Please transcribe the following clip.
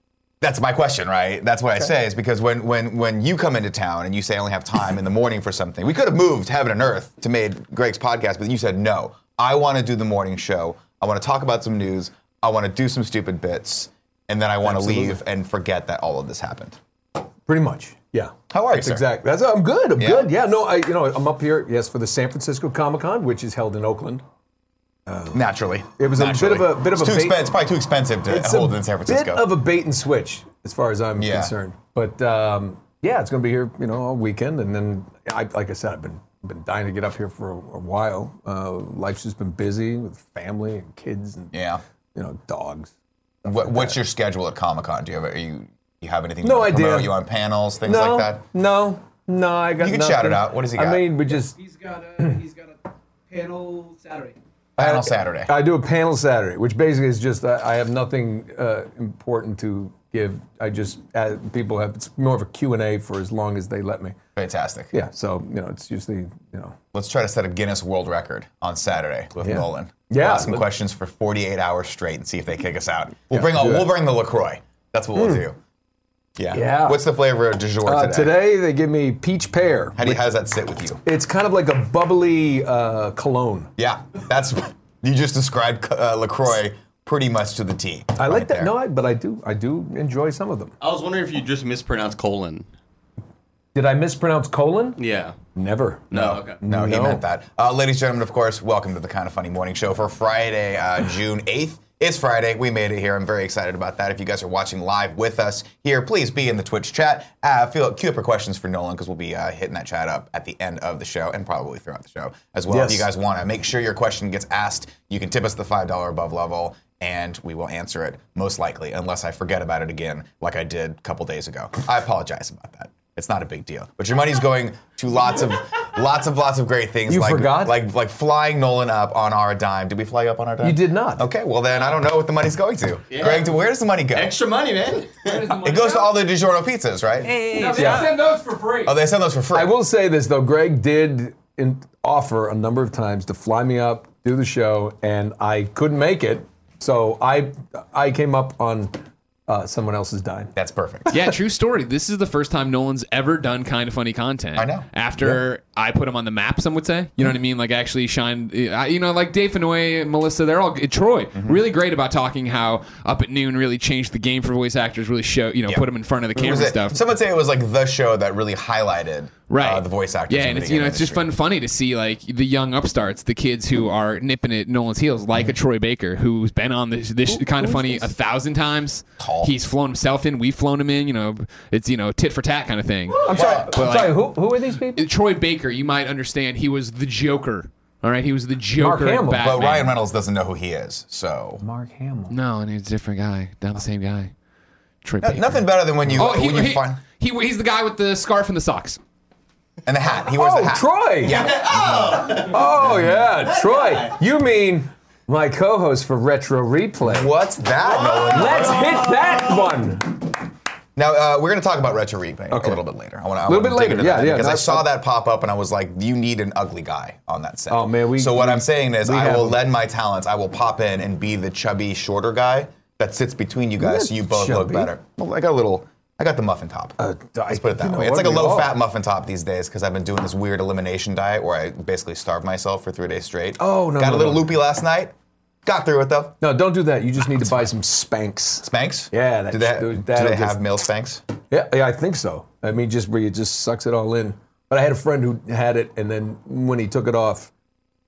That's my question, right? That's what I say is because when when when you come into town and you say I only have time in the morning for something, we could have moved heaven and earth to made Greg's podcast, but you said no. I want to do the morning show. I want to talk about some news. I want to do some stupid bits, and then I want to Absolutely. leave and forget that all of this happened. Pretty much. Yeah. How are you, That's sir? exact. That's I'm good. I'm Yeah. good. Yeah. No, I you know, I'm up here, yes, for the San Francisco Comic Con, which is held in Oakland. Naturally, It was a bit Naturally. of a- bit of It's a too bait- expen- it's probably too expensive to It's hold a in San Francisco. Bit of a bait and switch, as far as I'm Yeah. concerned. But um, yeah, it's going to be here, you know, all weekend, and then, I, like I said, I've been been dying to get up here for a, a while. Uh, life's just been busy with family and kids, and Yeah. you know, dogs. What, what's your schedule at Comic Con? Do you have are you you have anything? No to idea. Promote? You on panels, things No, like that. no, no. I got. You can shout it nothing. out. What does he got? I mean, we just He's got a he's got a panel Saturday. Panel Saturday. I do a panel Saturday, which basically is just I, I have nothing uh, important to give. I just uh, people have it's more of a Q and A for as long as they let me. Fantastic. Yeah, so you know it's usually you know Let's try to set a Guinness World Record on Saturday with Yeah. Nolan. Yeah, We'll ask him let- questions for 48 hours straight and see if they kick us out. We'll bring all, we'll bring the Lacroix. That's what we'll do. Yeah. Hmm. Yeah. What's the flavor du jour uh, today? today they give me peach pear. How, do you, how does that sit with you? It's kind of like a bubbly uh, cologne. Yeah. That's you just described uh, Lacroix pretty much to the T. I like that. No, I, but I do I do enjoy some of them. I was wondering if you just mispronounced colon. Did I mispronounce colon? Yeah. Never. No. Okay. No, he No. meant that. Uh, ladies and gentlemen, of course, welcome to the Kind of Funny Morning Show for Friday, uh, June 8th. It's Friday. We made it here. I'm very excited about that. If you guys are watching live with us here, please be in the Twitch chat. Uh, feel, queue up your questions for Nolan because we'll be uh, hitting that chat up at the end of the show and probably throughout the show as well. If Yes. you guys want to make sure your question gets asked, you can tip us the $5 above level and we will answer it most likely unless I forget about it again like I did a couple days ago. I apologize about that. It's not a big deal. But your money's going to lots of lots of lots of great things You like forgot? like like flying Nolan up on our dime. Did we fly you up on our dime? You did not. Okay, well then I don't know what the money's going to. Greg, where does the money go? Extra money, man. It goes to all the DiGiorno pizzas, right? No, they Yeah. send those for free. Oh, they send those for free. I will say this though, Greg did in, offer a number of times to fly me up, do the show, and I couldn't make it, so I I came up on uh, someone else's dime. That's perfect. yeah, true story. This is the first time Nolan's ever done kind of funny content. I know. After I put him on the map, some would say. You know what I mean? Like actually shined. I- You know, like Dave Fenoy, Melissa, they're all Troy. Mm-hmm. Really great about talking how up at noon really changed the game for voice actors. Really show you know Yeah. put them in front of the camera Was and it- stuff. Some would say it was like the show that really highlighted Right, uh, the voice actors. Yeah, in and the it's you know beginning it's just industry. fun, funny to see like the young upstarts, the kids who are nipping at Nolan's heels, like Mm-hmm. a Troy Baker who's been on this this kind of funny a thousand times. Tall. He's flown himself in, we've flown him in. You know, it's you know tit for tat kind of thing. I'm sorry, I'm Well, sorry. I- Who who are these people? Troy Baker, you might understand, he was the Joker. All right, he was the Joker. in Hamill. But But Batman. Ryan Reynolds doesn't know who he is, so Mark Hamill. No, and he's a different guy, not the same guy. Troy Baker. nothing better than when you Oh, he, when you he, find he- he's the guy with the scarf and the socks. and the hat. He wears Oh, the hat. Troy! Yeah. Oh yeah, Troy. You mean my co-host for Retro Replay? What's that, Nolan? Let's hit that one. Now uh, we're going to talk about retro replay a little bit later. I want to a Little bit later, yeah, yeah, because no, I saw I- that pop up and I was like, you need an ugly guy on that set. Oh, man, we- So what I'm saying is, we I have- will lend my talents. I will pop in and be the chubby, shorter guy that sits between you guys, so you both look chubby. Uh, better. Well, I got a little. I got the muffin top. Let's put it that you know way. It's what, like a we low fat all- muffin top these days because I've been doing this weird elimination diet where I basically starve myself for three days straight. Oh, no, Got no, a little no. loopy last night. Got through it though. No, don't do that. You just need to buy some Spanx. Spanx? Yeah, that- do they, dude, do that'll they just- have male Spanx? Yeah, yeah, I think so. I mean, just where it just sucks it all in. But I had a friend who had it, and then when he took it off,